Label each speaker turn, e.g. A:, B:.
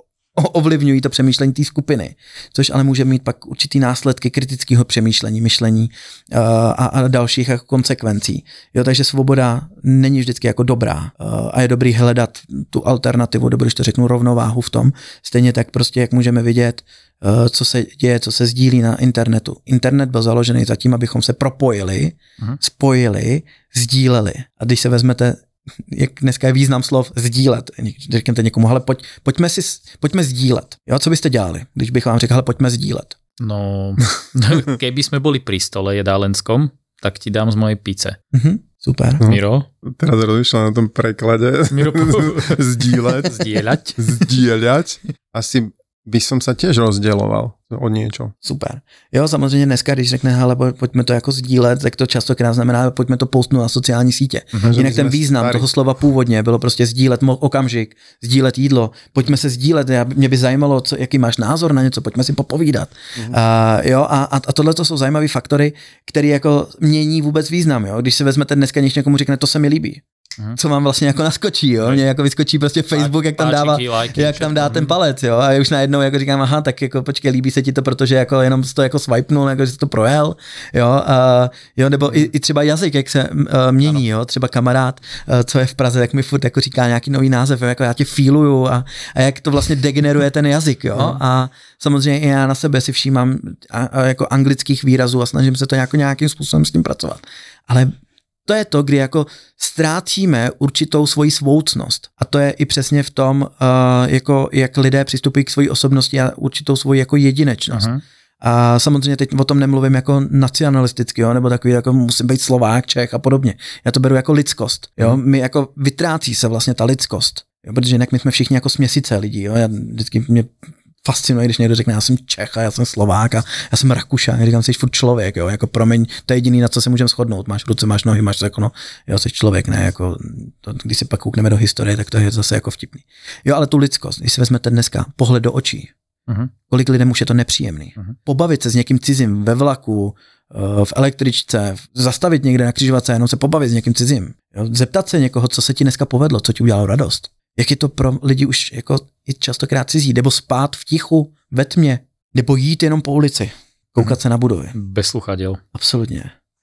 A: ovlivňují to přemýšlení té skupiny, což ale může mít pak určitý následky kritického přemýšlení, myšlení uh, a, a dalších jako konsekvencí. Jo, takže svoboda není vždycky jako dobrá uh, a je dobrý hledat tu alternativu, dobrý, když to řeknu, rovnováhu v tom. Stejně tak prostě, jak můžeme vidět, uh, co se děje, co se sdílí na internetu. Internet byl založený zatím, abychom se propojili, uh-huh. spojili, sdíleli. A když se vezmete jak dneska je význam slov sdílet. Řekněte někomu, ale pojď, pojďme, si, pojďme sdílet. Jo, co byste dělali, když bych vám řekl, ale pojďme sdílet?
B: No, keby jsme byli pri stole jedálenskom, tak ti dám z mojej pice.
A: Mm-hmm, super.
B: No, Miro?
C: Teraz rozmýšľam na tom preklade.
B: Miro,
C: Zdílet.
B: Zdieľať.
C: Zdieľať. Asi by som sa tiež rozdieloval o niečo.
A: Super. Jo, samozřejmě dneska, když řekne, hele, pojďme to jako sdílet, tak to častokrát znamená, pojďme to postnout na sociální sítě. Uh-huh, Jinak ten význam starý. toho slova původně bylo prostě sdílet okamžik, sdílet jídlo, pojďme se sdílet, já, mě by zajímalo, co, jaký máš názor na něco, pojďme si popovídat. Uh-huh. Uh, jo, a, a, a tohle to jsou zajímavé faktory, které jako mění vůbec význam. Jo? Když se vezmete dneska, když někomu řekne, to se mi líbí, hmm. co vám vlastně jako naskočí, jo, mě jako vyskočí prostě Facebook, jak tam dává, jak tam dá ten palec, jo, a už najednou jako říkám, aha, tak jako počkej, líbí se ti to, protože jako jenom to jako swipenul, jako že to projel, jo, a, jo, nebo i, i třeba jazyk, jak se uh, mění, jo, třeba kamarád, uh, co je v Praze, tak mi furt jako říká nějaký nový název, jo, jako já tě feeluju a, a jak to vlastně degeneruje ten jazyk, jo, hmm. a samozřejmě i já na sebe si všímám a, a jako anglických výrazů a snažím se to jako nějakým způsobem s tím pracovat. Ale to je to, kdy jako ztrácíme určitou svoji svoucnost. A to je i přesně v tom, uh, jako jak lidé přistupují k své osobnosti a určitou svoji jako jedinečnost. Uh-huh. A samozřejmě teď o tom nemluvím jako nacionalisticky, jo, nebo takový jako musím být Slovák, Čech a podobně. Já to beru jako lidskost. Jo. Uh-huh. My jako vytrácí se vlastně ta lidskost. Jo, protože jinak my jsme všichni jako směsice lidí. Jo. Já vždycky mě fascinuje, když někdo řekne, já jsem Čech a já jsem Slovák a já jsem Rakušan, já říkám, jsi furt člověk, jo, jako promiň, to je jediný, na co se můžeme shodnout, máš ruce, máš nohy, máš jako, no, jo, jsi člověk, ne, jako, to, když si pak koukneme do historie, tak to je zase jako vtipný. Jo, ale tu lidskost, když si vezmete dneska pohled do očí, uh-huh. kolik lidem už je to nepříjemný. Uh-huh. Pobavit se s někým cizím ve vlaku, eh, v električce, zastavit někde na křižovatce, jenom se pobavit s někým cizím. Jo, zeptat se někoho, co se ti dneska povedlo, co ti udělalo radost jak je to pro lidi už jako i častokrát cizí, nebo spát v tichu, ve tmě, nebo jít jenom po ulici, koukat hmm. se na budovy.
B: Bez sluchadel.
A: Absolutně.